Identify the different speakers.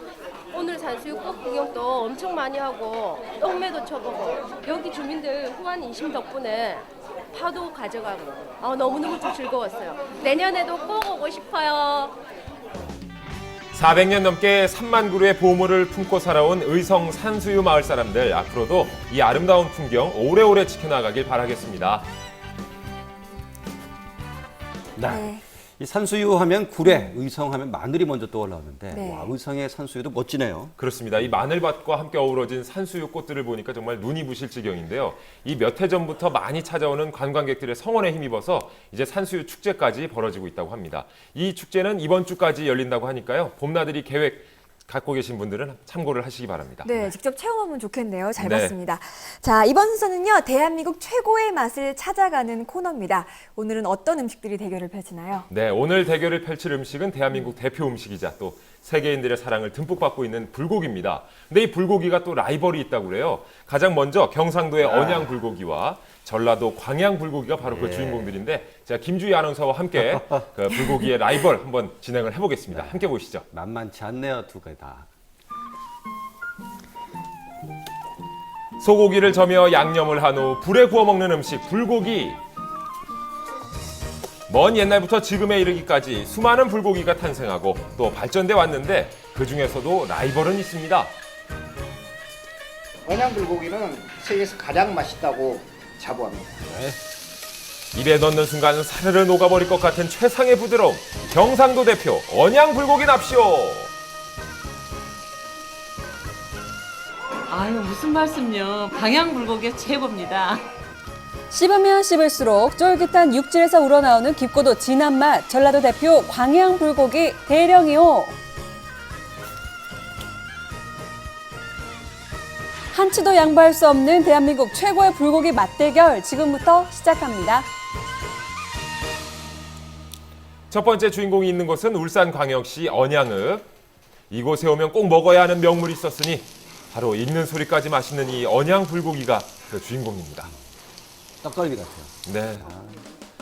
Speaker 1: 오늘 산수유 꽃 구경도 엄청 많이 하고 떡매도 쳐보고 여기 주민들 후한 인심 덕분에 파도 가져가고 아, 너무너무 좀 즐거웠어요. 내년에도 꼭 오고 싶어요.
Speaker 2: 400년 넘게 3만 그루의 보물을 품고 살아온 의성 산수유 마을 사람들 앞으로도 이 아름다운 풍경 오래오래 지켜나가길 바라겠습니다.
Speaker 3: 네. 이 산수유 하면 구례, 의성 하면 마늘이 먼저 떠올라오는데
Speaker 4: 네.
Speaker 3: 와, 의성의 산수유도 멋지네요.
Speaker 2: 그렇습니다. 이 마늘밭과 함께 어우러진 산수유 꽃들을 보니까 정말 눈이 부실 지경인데요. 이 몇 해 전부터 많이 찾아오는 관광객들의 성원에 힘입어서 이제 산수유 축제까지 벌어지고 있다고 합니다. 이 축제는 이번 주까지 열린다고 하니까요. 봄나들이 계획 갖고 계신 분들은 참고를 하시기 바랍니다.
Speaker 4: 네, 직접 체험하면 좋겠네요. 잘
Speaker 2: 네.
Speaker 4: 봤습니다. 자, 이번 순서는요, 대한민국 최고의 맛을 찾아가는 코너입니다. 오늘은 어떤 음식들이 대결을 펼치나요?
Speaker 2: 네, 오늘 대결을 펼칠 음식은 대한민국 대표 음식이자 또 세계인들의 사랑을 듬뿍 받고 있는 불고기입니다. 근데 이 불고기가 또 라이벌이 있다고 그래요. 가장 먼저 경상도의 언양 불고기와 전라도 광양 불고기가 바로 그 주인공들인데 제가 김주희 아나운서와 함께 그 불고기의 라이벌 한번 진행을 해보겠습니다. 함께 보시죠.
Speaker 3: 만만치 않네요, 두 개 다.
Speaker 2: 소고기를 저며 양념을 한 후 불에 구워 먹는 음식 불고기. 먼 옛날부터 지금에 이르기까지 수많은 불고기가 탄생하고 또 발전돼 왔는데 그 중에서도 라이벌은 있습니다.
Speaker 5: 언양 불고기는 세계에서 가장 맛있다고 자부합니다.
Speaker 2: 입에 넣는 순간 사르르 녹아버릴 것 같은 최상의 부드러움. 경상도 대표 언양 불고기 납시오.
Speaker 6: 아유, 무슨 말씀요. 방향 불고기 최고입니다.
Speaker 7: 씹으면 씹을수록 쫄깃한 육질에서 우러나오는 깊고도 진한 맛 전라도 대표 광양 불고기 대령이요. 한치도 양보할 수 없는 대한민국 최고의 불고기 맛대결 지금부터 시작합니다.
Speaker 2: 첫 번째 주인공이 있는 곳은 울산 광역시 언양읍. 이곳에 오면 꼭 먹어야 하는 명물이 있었으니 바로 읽는 소리까지 맛있는 이 언양 불고기가 그 주인공입니다.
Speaker 3: 떡갈비 같아요.
Speaker 2: 네.